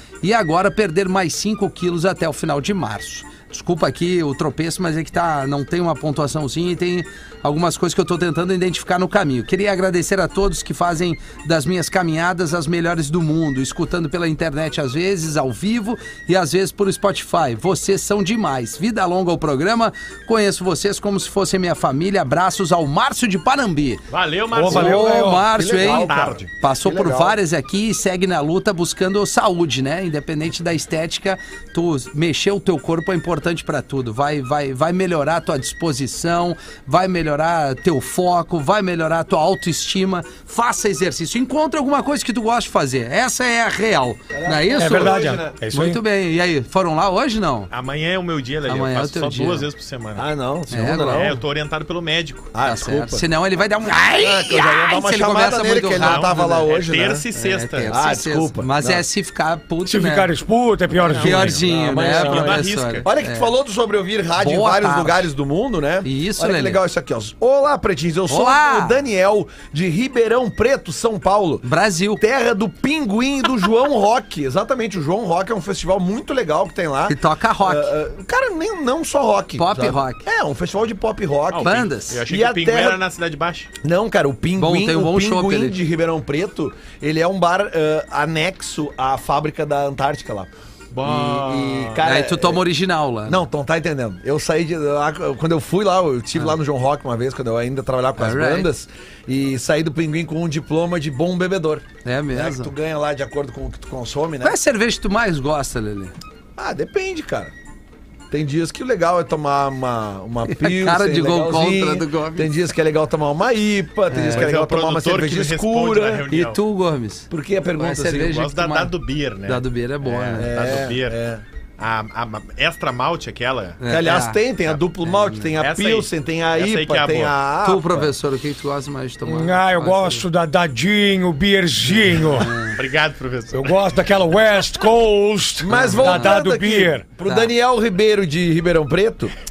E agora perder mais 5 quilos até o final de março. Desculpa aqui o tropeço, mas é que tá, não tem uma pontuaçãozinha e tem algumas coisas que eu estou tentando identificar no caminho. Queria agradecer a todos que fazem das minhas caminhadas as melhores do mundo, escutando pela internet às vezes, ao vivo e às vezes por Spotify. Vocês são demais. Vida longa ao programa. Conheço vocês como se fossem minha família. Abraços ao Márcio de Panambi. Valeu, Márcio. valeu. Léo. Ô, Márcio, Que legal, hein? cara. Passou Que por legal. várias aqui e segue na luta buscando saúde, né? Independente da estética, tu mexer o teu corpo é importante pra tudo. Vai, vai, vai melhorar tua disposição, vai melhorar teu foco, vai melhorar tua autoestima. Faça exercício, encontra alguma coisa que tu gosta de fazer. Essa é a real, não é isso? É verdade, hoje, né? é isso Muito aí. bem. E aí, foram lá hoje não? Amanhã é o meu dia, Lelê. Amanhã eu é faço o teu só dia. duas vezes por semana. Ah, não, É, segunda agora- é, não. eu tô orientado pelo médico. Ah, Tá desculpa. certo. Senão ele vai dar um. Ai, Ah, que eu já ia dar ai, uma se ele chamada conversa nele, muito que ele não rápido, tava lá né? hoje, é né? terça e sexta. É, terça Ah, e sexta. desculpa. Mas Não. é se ficar puto, Se né? ficar expulso, é piorzinho. Piorzinho, Amanhã né, é pior. professor? Arrisca. Olha que tu falou do sobre ouvir rádio É. Boa em vários tarde. lugares do mundo, né? Isso, Olha que Lelê. legal isso aqui, ó. Olá, pretinhos. Eu sou Olá. o Daniel, de Ribeirão Preto, São Paulo. Brasil. Terra do Pinguim e do João Rock. Exatamente, o João Rock é um festival muito legal que tem lá. E toca rock. Ah, ah, cara, nem, não só rock. Pop rock. É, um festival de pop rock. Ah, o Bandas. Pingu- Eu achei E que a o Pinguim terra- era na Cidade Baixa. Não, cara, o Pinguim, Bom, tem um o bom Pinguim chopp ali. de Ribeirão Preto, ele é um bar ah, anexo à fábrica da Antártica lá. Bah. E, e, cara, é- Aí tu toma original lá. Não, então tá entendendo. Eu saí de lá, quando eu fui lá, eu Ah. estive lá no João Rock uma vez, quando eu ainda trabalhava com as Alright. bandas, e saí do Pinguim com um diploma de bom bebedor. É mesmo. Né, que tu ganha lá de acordo com o que tu consome, né? Qual é a cerveja que tu mais gosta, Lelê? Ah, depende, cara. Tem dias que o legal é tomar uma, uma pilsen, cara de gol legalzinha. contra do Gomes. Tem dias que é legal tomar uma IPA, tem dias que é Mas é legal o tomar uma produtor que cerveja me responde na escura. reunião. E Não. tu, Gomes? Por que a Qual é pergunta a Eu cerveja gosto que da tu mais... Dado Beer, né? Dado Beer é boa, né? É, Dado Beer. é. A, a, a extra malte, aquela. Que, aliás, É. tem, tem a duplo malte, tem a Essa aí. Pilsen, tem a Essa aí que é IPA, a tem boa. a Tu, APA. professor, o que que tu gosta mais de tomar? Ah, eu Qual a gosto da Dadinho, Bierzinho. Obrigado, professor. Eu gosto daquela West Coast. Mas da voltando Dado aqui Uhum. Beer. pro Tá. Daniel Ribeiro de Ribeirão Preto.